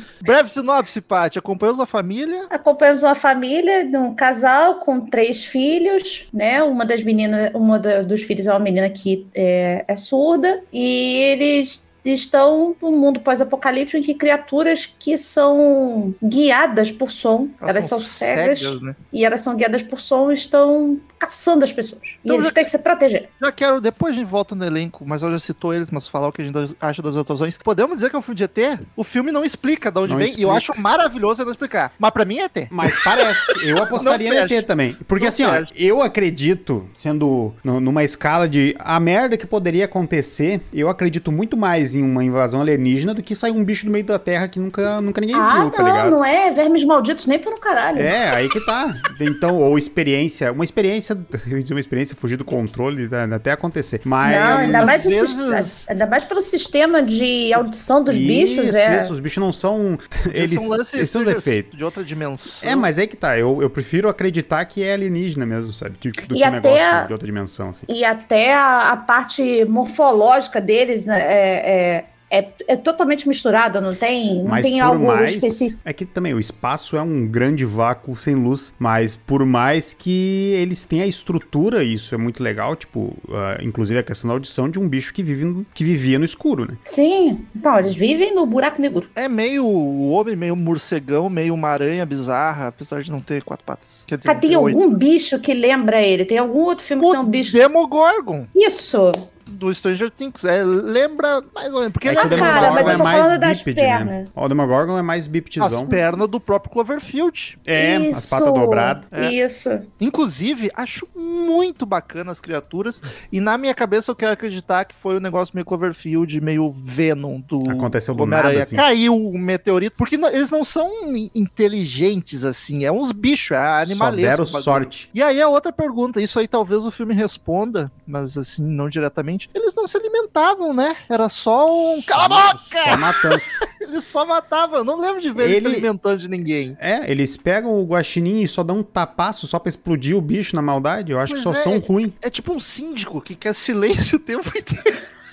Breve sinopse, Paty. Acompanhou sua família. Acompanhamos uma família, de um casal com três filhos, né? Uma das meninas, uma da- dos filhos é uma menina que é, é surda, e eles estão num mundo pós-apocalíptico em que criaturas que são guiadas por som, elas, são, cegas, né? e elas são guiadas por som e estão caçando as pessoas. Então e eles já- têm que se proteger. Já quero, depois a gente volta no elenco, mas eu já citou eles, mas falar o que a gente acha das atuações. Podemos dizer que é um filme de ET? O filme não explica de onde Não vem, e eu explica. acho maravilhoso ele não explicar. Mas pra mim é ET. Mas parece. Eu apostaria Não em fecha. ET também. Porque Não assim, ó, fecha. eu acredito, sendo nu- numa escala de a merda que poderia acontecer, eu acredito muito mais em uma invasão alienígena do que sair um bicho do meio da Terra que nunca, nunca ninguém viu, tá ligado? é vermes malditos nem por um caralho. É, aí que tá. Então, ou experiência. Uma experiência, eu ia dizer uma experiência fugir do controle, né, até acontecer. Mas. Não, ainda às mais, o vezes- sis- ainda mais pelo sistema de audição dos bichos, Isso, é. isso, os bichos não são. Eles, são lances eles têm um de- defeito. De outra dimensão. Hum. É, mas é que tá. Eu, eu prefiro acreditar que é alienígena mesmo, sabe? Tipo, do E que um até negócio a- de outra dimensão, assim. E até a, a parte morfológica deles né, é, é, é, é totalmente misturada, não tem, não Mas tem por algo mais, específico. É que também o espaço é um grande vácuo sem luz, mas por mais que eles tenham a estrutura, isso é muito legal, tipo, ah, inclusive a questão da audição de um bicho que, vive no- que vivia no escuro, né? Sim, então, eles vivem no buraco negro. É meio o homem, meio morcegão, meio uma aranha bizarra, apesar de não ter quatro patas. Quer dizer, Cadê não ter oito. algum bicho Ah, que lembra ele? Tem algum outro filme que tem um O bicho. Demogorgon. Isso! do Stranger Things. É, lembra mais ou menos. Porque É ele que na o é cara, mas Demogorgon eu é tô mais falando das bípede, né? pernas. O Demogorgon é mais as bípedezão. pernas do próprio Cloverfield. É, as patas dobradas. é. Isso. Inclusive, acho muito bacana as criaturas. E na minha cabeça eu quero acreditar que foi um negócio meio Cloverfield, meio Venom do. Aconteceu do Homem-Aranha. nada, assim. Caiu um meteorito. Porque não- eles não são in- inteligentes, assim. É uns bichos, é Só animalesco. deram o bagulho. sorte. E aí a outra pergunta, isso aí talvez o filme responda, mas assim, não diretamente. Eles não se alimentavam, né? Era só um. Cala a boca! Só matança. Eles só matavam. Eu não lembro de ver eles se Ele- alimentando de ninguém. é, eles pegam o guaxinim e só dão um tapaço só pra explodir o bicho na maldade. Eu acho que só Pois é. são ruim. É tipo um síndico que quer silêncio o tempo inteiro.